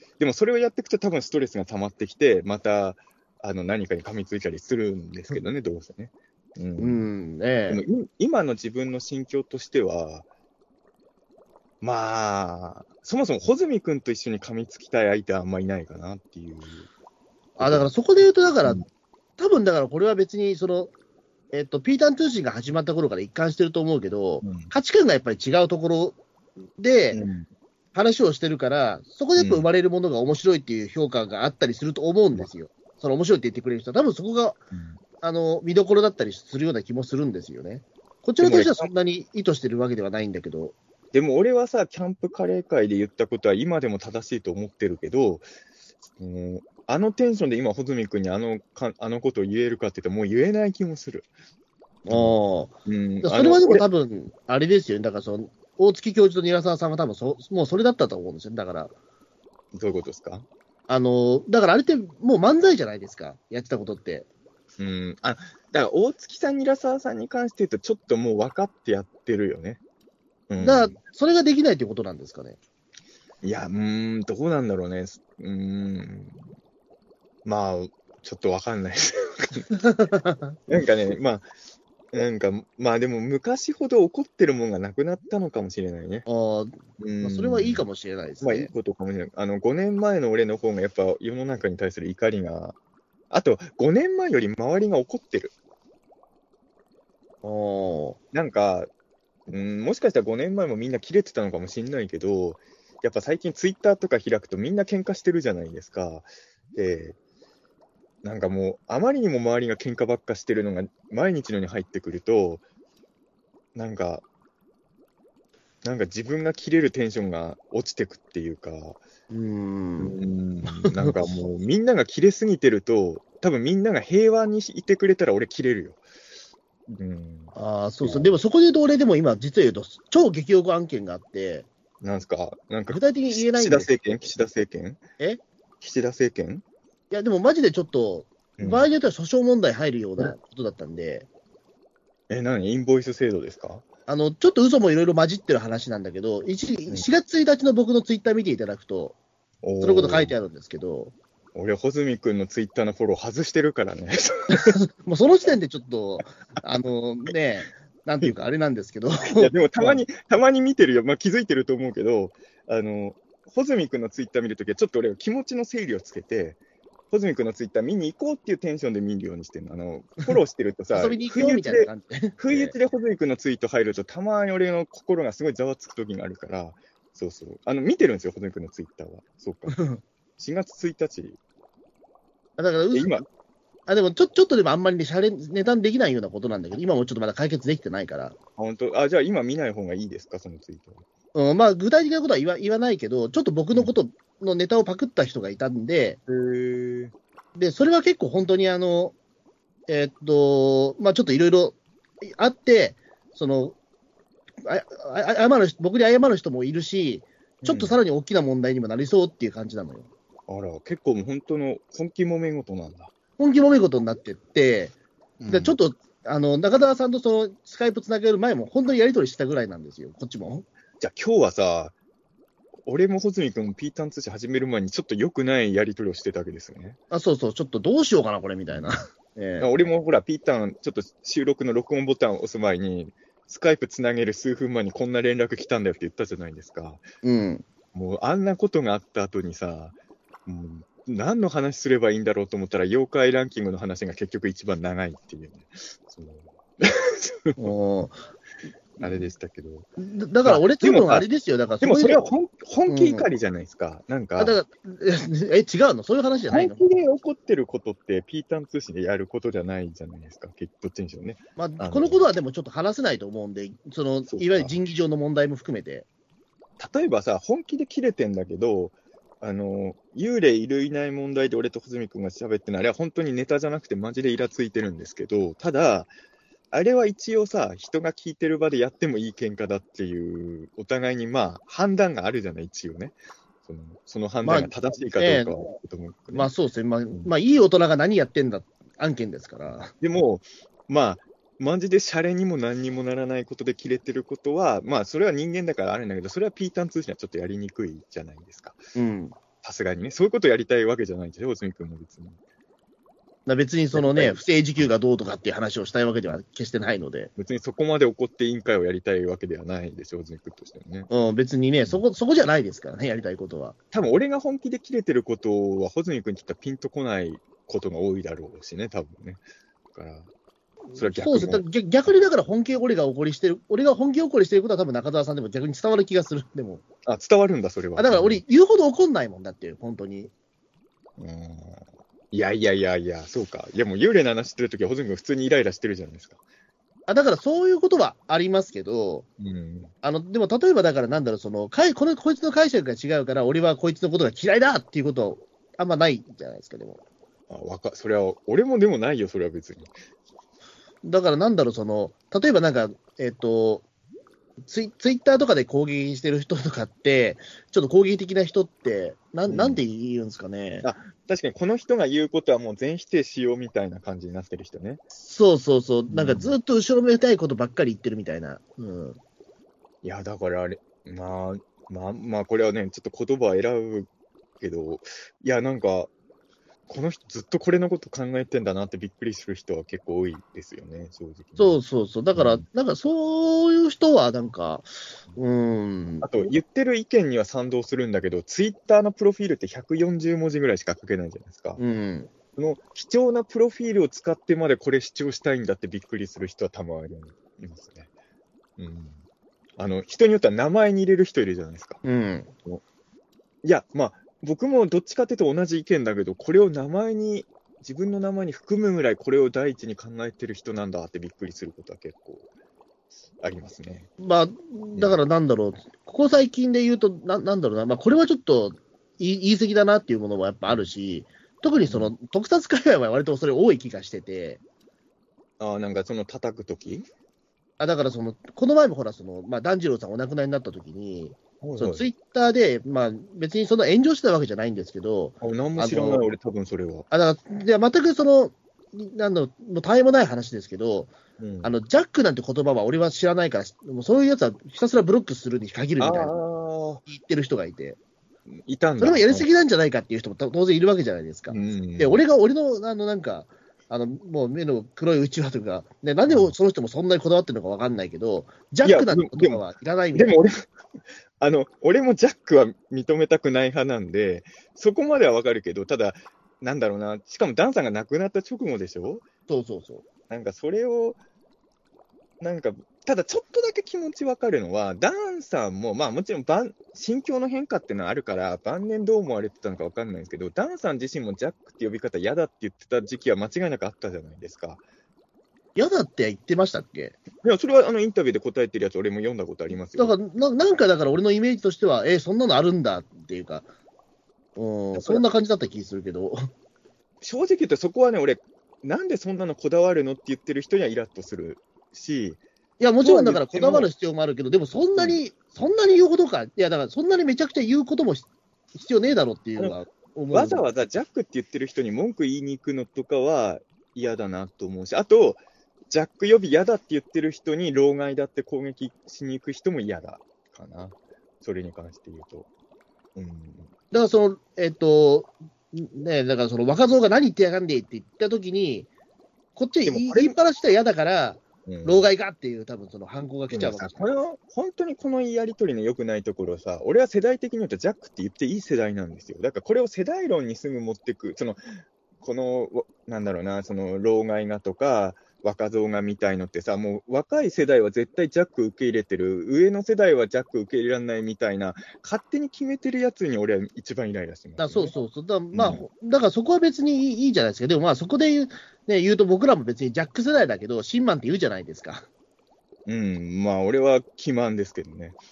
でもそれをやっていくと多分ストレスが溜まってきて、またあの何かに噛みついたりするんですけどね、どうせね。うん。うん、でも今の自分の心境としては、まあ、そもそも穂積君と一緒に噛みつきたい相手はあんまいないかなっていう。あだからそこで言うと、だからうん、多分だからこれは別にその、えっと、ピータン通信が始まった頃から一貫してると思うけど、うん。価値観がやっぱり違うところでうん話をしてるから、そこでやっぱ生まれるものが面白いっていう評価があったりすると思うんですよ。その面白いって言ってくれる人は、多分そこがうんあの見どころだったりするような気もするんですよね。こちらとしてはそんなに意図してるわけではないんだけど、でも俺はさ、キャンプカレー会で言ったことは今でも正しいと思ってるけど、うんあのテンションで今、穂積君にあのかあのことを言えるかって言ったらもう言えない気もする。あうん、あそれはでも多分、あれですよね、だからその大月教授と韮沢さんは多分そもうそれだったと思うんですよ、だから。俺どういうことですか？あの、だからあれってもう漫才じゃないですか、やってたことって。うん、あだから大月さん、韮沢さんに関して言うと、ちょっともう分かってやってるよね。うん、だから、それができないということなんですかね。いや、うーん、どうなんだろうね。うーん。まあ、ちょっとわかんないです。なんかね、まあ、なんか、まあでも昔ほど怒ってるもんがなくなったのかもしれないね。あーうんまあ、それはいいかもしれないですまあいいね。ことかもしれない。あの、5年前の俺の方がやっぱ世の中に対する怒りが、あと5年前より周りが怒ってる。あーなんか、うん、もしかしたら5年前もみんな切れてたのかもしれないけど、やっぱ最近ツイッターとか開くとみんな喧嘩してるじゃないですか。で、なんかもう、あまりにも周りが喧嘩ばっかしてるのが毎日のように入ってくると、なんか、なんか自分が切れるテンションが落ちてくっていうか、うん。ん、なんかもうみんなが切れすぎてると、多分みんなが平和にいてくれたら俺切れるよ。うん。ああ、そうそう。でもそこで言うと、俺でも今、実は言うと、超激おこ案件があって、なんすか、なんか具体的に言えないん岸田です。い政権？岸田政権？え？岸田政権、や、でもマジでちょっと、うん。場合によっては訴訟問題入るようなことだったんで、え、何？インボイス制度ですか？あの、ちょっと嘘もいろいろ混じってる話なんだけど、一時ん。4月1日の僕のツイッター見ていただくと、そのこと書いてああるんですけど、俺、穂積君のツイッターのフォロー外してるからね。もうその時点でちょっと、あのね、なんていうか、あれなんですけど、いや、でもたまに、たまに見てるよ。まあ気づいてると思うけど、あの、穂積君のツイッター見るときは、ちょっと俺は気持ちの整理をつけて、穂積君のツイッター見に行こうっていうテンションで見るようにしてるの。あの、フォローしてるとさ、不意打ちで。不意打ちで穂積君のツイート入ると、たまに俺の心がすごいざわつくときがあるから、そうそう。あの、見てるんですよ、穂積君のツイッターは。そうか。4月1日。だから今、あ、でもちょ、ちょっとでもあんまりね、シャレ、値段できないようなことなんだけど、今もちょっとまだ解決できてないから。あ本当？あ、じゃあ今見ない方がいいですか、そのツイートは。うん、まあ、具体的なことは言わ言わないけど、ちょっと僕のことのネタをパクった人がいたんで。で、それは結構本当にあの、えーっと、まあちょっといろいろあって、その、ああ謝る人僕に謝る人もいるし、ちょっとさらに大きな問題にもなりそうっていう感じなのよ。あら、結構もう本当の本気揉め事なんだ。本気もめ事になってって、でちょっと、と、あの、中澤さんとそのスカイプつなげる前も、本当にやり取りしたぐらいなんですよ、こっちも。じゃあ今日はさ、俺も穂積君もピーターン通信始める前にちょっと良くないやり取りをしてたわけですよね。あ、そうそう、ちょっとどうしようかな、これみたいな。ええ俺もほら、ピーターン、ちょっと収録の録音ボタンを押す前に、スカイプつなげる数分前にこんな連絡来たんだよって言ったじゃないですか。うん。もうあんなことがあった後にさ、もう何の話すればいいんだろうと思ったら、妖怪ランキングの話が結局一番長いっていうね、その あれでしたけど。だだから俺多分あれですよ。だからでもそれは本本気怒りじゃないですか。なんかあ、だから、え、違うの？そういう話じゃないの？本気で怒ってることって、ピータン通信でやることじゃないじゃないですか、結どっちにしろね。まあ、あのこのことはでもちょっと話せないと思うんで、そのいわゆる人事上の問題も含めて。例えばさ、本気で切れてんだけど、あの幽霊いるいない問題で俺と穂積君が喋ってるのは、あれは本当にネタじゃなくて、マジでイラついてるんですけど、ただ、あれは一応さ、人が聞いてる場でやってもいい喧嘩だっていう、お互いにまあ、判断があるじゃない、一応ね。そのその判断が正しいかどうかはと思うけどねまあそうですね。まあ、まあ、いい大人が何やってんだ案件ですから。でも、まあ、マジでシャレにも何にもならないことで切れてることは、まあ、それは人間だからあるんだけど、それはピータン通信はちょっとやりにくいじゃないですか。うん。さすがにね。そういうことやりたいわけじゃないんですよ、大隅君も別に。だ別にそのね、不正受給がどうとかっていう話をしたいわけでは決してないので、別にそこまで怒って委員会をやりたいわけではないでしょ、大隅君としてもね。うん、別にね、そこ、そこじゃないですからね、やりたいことは。多分俺が本気で切れてることは、穂積君にとってはピンとこないことが多いだろうしね、多分ね。だから、それは逆もそうです逆逆にだから本気俺が怒りしてる、俺が本気怒りしてることは多分中澤さんでも逆に伝わる気がする。でも。あ、伝わるんだ、それは。あだから俺、言うほど怒んないもんだって、本当に。うんいやいやいやいや、そうか。いやもう幽霊の話してるときは、穂積君普通にイライラしてるじゃないですか。あだからそういうことはありますけど、うん。あの、でも例えばだからなんだろう、その、かいこの、こいつの解釈が違うから、俺はこいつのことが嫌いだっていうことあんまないじゃないですか、でも。あ、わか、それは、俺もでもないよ、それは別に。だからなんだろう、その、例えばなんか、えっ、と、ツイツイッターとかで攻撃してる人とかって、ちょっと攻撃的な人って、なうんんなんて言うんですかね。あ確かにこの人が言うことはもう全否定しようみたいな感じになってる人ね。そうそうそう、なんかずっと後ろめたいことばっかり言ってるみたいな。うん。いや、だからあれ、まあ、まあ、まあ、これはね、ちょっと言葉を選ぶけど、いや、なんか、この人ずっとこれのこと考えてんだなってびっくりする人は結構多いですよね、正直。そうそうそう。だから、うんなんかそういう人は、なんか、うーん。あと、言ってる意見には賛同するんだけど、ツイッターのプロフィールって140文字ぐらいしか書けないじゃないですか。うん。その貴重なプロフィールを使ってまでこれ主張したいんだってびっくりする人はたまにいますね。うん。あの、人によっては名前に入れる人いるじゃないですか。うん。いや、まあ、僕もどっちかっていうと同じ意見だけど、これを名前に、自分の名前に含むぐらいこれを第一に考えてる人なんだってびっくりすることは結構ありますね。まあ、だからなんだろう、ここ最近で言うと、ななんだろうな、まあ、これはちょっと言い言い過ぎだなっていうものもやっぱあるし、特にその特撮界隈は割とそれ多い気がしてて、ああ、なんかその叩くときあだからその、この前もほら、そのまあ、團次郎さんお亡くなりになった時に、そのツイッターで、まあ、別にその炎上してたわけじゃないんですけど、あ何も知らない、俺、多分それは。あだからで全くその、なんだろう、もうたわいもない話ですけど、うん、あのジャックなんて言葉は俺は知らないから、もうそういうやつはひたすらブロックするに限るみたいなあ言ってる人がいて、ーいたんだ。それもやりすぎなんじゃないかっていう人もた当然いるわけじゃないですか。うん、で、俺が、俺の、あの、なんか、あの、もう目の黒いうちわとか、ね、なんでその人もそんなにこだわってるのかわかんないけど、ジャックなんて言葉はいらないみたいな。でも俺、あの、俺もジャックは認めたくない派なんで、そこまではわかるけど、ただ、なんだろうな、しかもダンさんが亡くなった直後でしょ？そうそうそう。なんかそれを、なんか、ただちょっとだけ気持ちわかるのは、ダンさんも、まあもちろん晩、心境の変化っていうのはあるから、晩年どう思われてたのかわかんないんですけど、ダンさん自身もジャックって呼び方嫌だって言ってた時期は間違いなくあったじゃないですか。嫌だって言ってましたっけ？いや、それはあのインタビューで答えてるやつ、俺も読んだことありますよ。だからな、なんかだから俺のイメージとしては、えそんなのあるんだっていうか、うん、そんな感じだった気するけど、正直言うとそこはね、俺、なんでそんなのこだわるのって言ってる人にはイラッとするし、いや、もちろんだからこだわる必要もあるけど、でもそんなに、そんなに言うほどか、いや、だからそんなにめちゃくちゃ言うこともし必要ねえだろっていうのは思う。わざわざジャックって言ってる人に文句言いに行くのとかは嫌だなと思うし、あと、ジャック呼び嫌だって言ってる人に老害だって攻撃しに行く人も嫌だかな。それに関して言うと。うん。だからその、えっ、と、ねだからその若造が何言ってやがんでって言ったときに、こっちは言いっぱなしは嫌だから、うん老害かっていう、多分その反抗が来ちゃうでもさ、かもしれない。この、本当にこのやりとりの良くないところさ、俺は世代的に言うとジャックって言っていい世代なんですよ。だからこれを世代論にすぐ持ってく、その、この、わなんだろうな、その、老害がとか、若造がみたいのってさ、もう若い世代は絶対ジャック受け入れてる、上の世代はジャック受け入れられないみたいな、勝手に決めてるやつに俺は一番イライラしてます、だそうそうそう。だまあ、うんだからそこは別にいいいいじゃないですか。でもまあそこで言う,、ね、言うと僕らも別にジャック世代だけど、シンマンって言うじゃないですか。うん、まあ俺は欺瞞ですけどね。